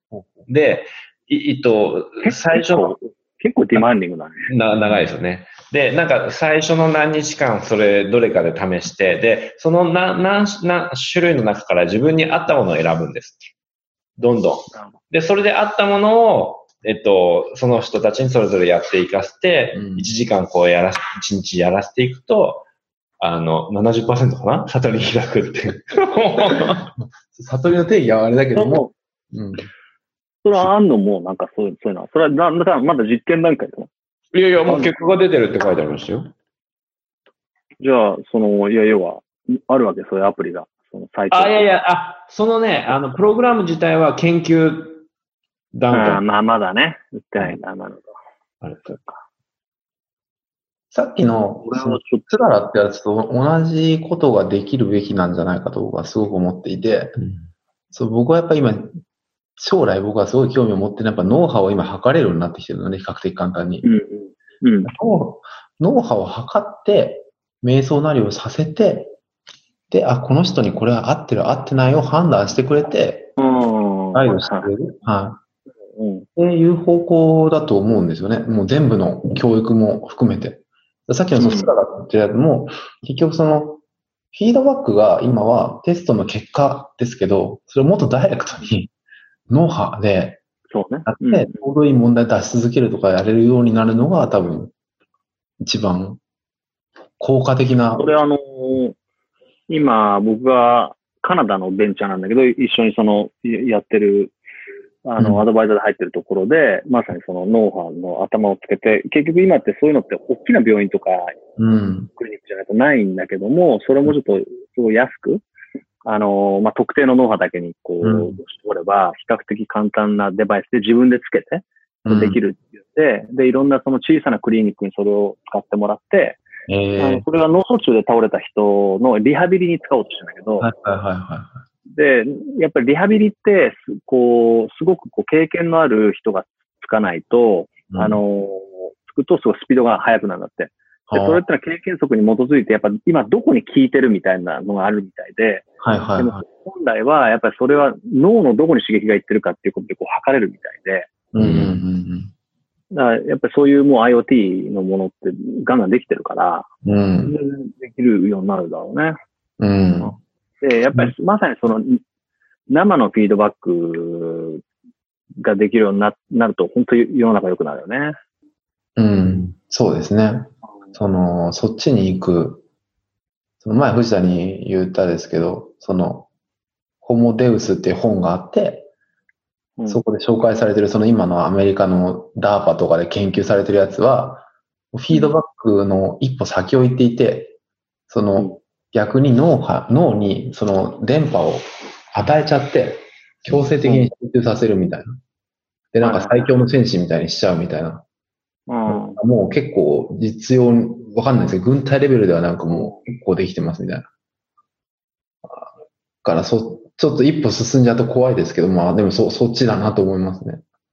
ほ。で、いえっと、最初の、結構ディマンディングだね。な長いですよね。で、なんか最初の何日間それどれかで試して、で、その何何何種類の中から自分に合ったものを選ぶんですって。どんどん。で、それで合ったものを、えっと、その人たちにそれぞれやっていかせて、うん1時間こうやらし、1日やらせていくと、あの、70%かな悟り開くっていう。悟りの定義はあれだけでども、も、うん。それはあんのも、なんかそういう、そういうのは。それはな、なんだまだ実験段階だよ。 いやいや、もう結果が出てるって書いてありましたよ。じゃあ、その、いや、要は、あるわけ、そういうアプリが。そのサイトあ、いやいや、あ、そのね、あの、プログラム自体は研究段階あーまあ、まだね。売ってないんだ、なるあれほど。さっきの、これはそのちょっつららってやつと同じことができるべきなんじゃないかと僕はすごく思っていて、そう僕はやっぱ今、将来僕はすごい興味を持ってるのはやっぱ脳波を今測れるようになってきてるのね、比較的簡単にと。。うん。うん。脳脳波を測って、瞑想なりをさせて、で、あ、この人にこれは合ってる、合ってないを判断してくれて、うん。配慮してくれる。はい。うん。っていう方向だと思うんですよね。もう全部の教育も含めて。さっきのそのうんスララってやつも、結局その、フィードバックが今はテストの結果ですけど、それをもっとダイレクトに、脳波でそうねやっ。うんて、ちょうどいい問題出し続けるとかやれるようになるのが多分、一番効果的なそ。れあのー今僕がカナダのベンチャーなんだけど、一緒にそのややってる、あうの、んアドバイザーで入ってるところで、まさにそのノウハウの頭をつけて、結局今ってそういうのって大きな病院とかうん。クリニックじゃないとないんだけども、それもちょっとすごい安く、あのーまあ、特定のノウハウだけにこう、うん絞れば、比較的簡単なデバイスで自分でつけて、うんできるって言って、で、いろんなその小さなクリニックにそれを使ってもらって、えあのえそれが脳卒中で倒れた人のリハビリに使おうとしてんだけど、はいはいはいはで、やっぱりリハビリってす、こう、すごくこう経験のある人がつかないと、あのー、つくとすごいスピードが速くなるんだって。で、それってのは経験則に基づいて、やっぱ今どこに効いてるみたいなのがあるみたいで、はいはいでもはい。本来はやっぱりそれは脳のどこに刺激がいってるかっていうことでこう測れるみたいで、うんうんうんだからやっぱりそういうもう IoT のものってガンガンできてるから、うん。うん。できるようになるだろうね。うん。で、やっぱりまさにその生のフィードバックができるようにななると、本当に世の中良くなるよね。うん、そうですね。その、そっちに行く、その前藤田に言ったですけど、その、ホモデウスっていう本があって、うんそこで紹介されてる、その今のアメリカの DARPA とかで研究されてるやつは、フィードバックの一歩先を行っていて、そうんの、逆に脳が、脳にその電波を与えちゃって、強制的に集中させるみたいな。で、なんか最強の戦士みたいにしちゃうみたいな。うん。もう結構実用に、わかんないですけど、軍隊レベルではなんかもう結構できてますみたいな。だからそ、ちょっと一歩進んじゃうと怖いですけど、まあでもそ、そっちだなと思いますね。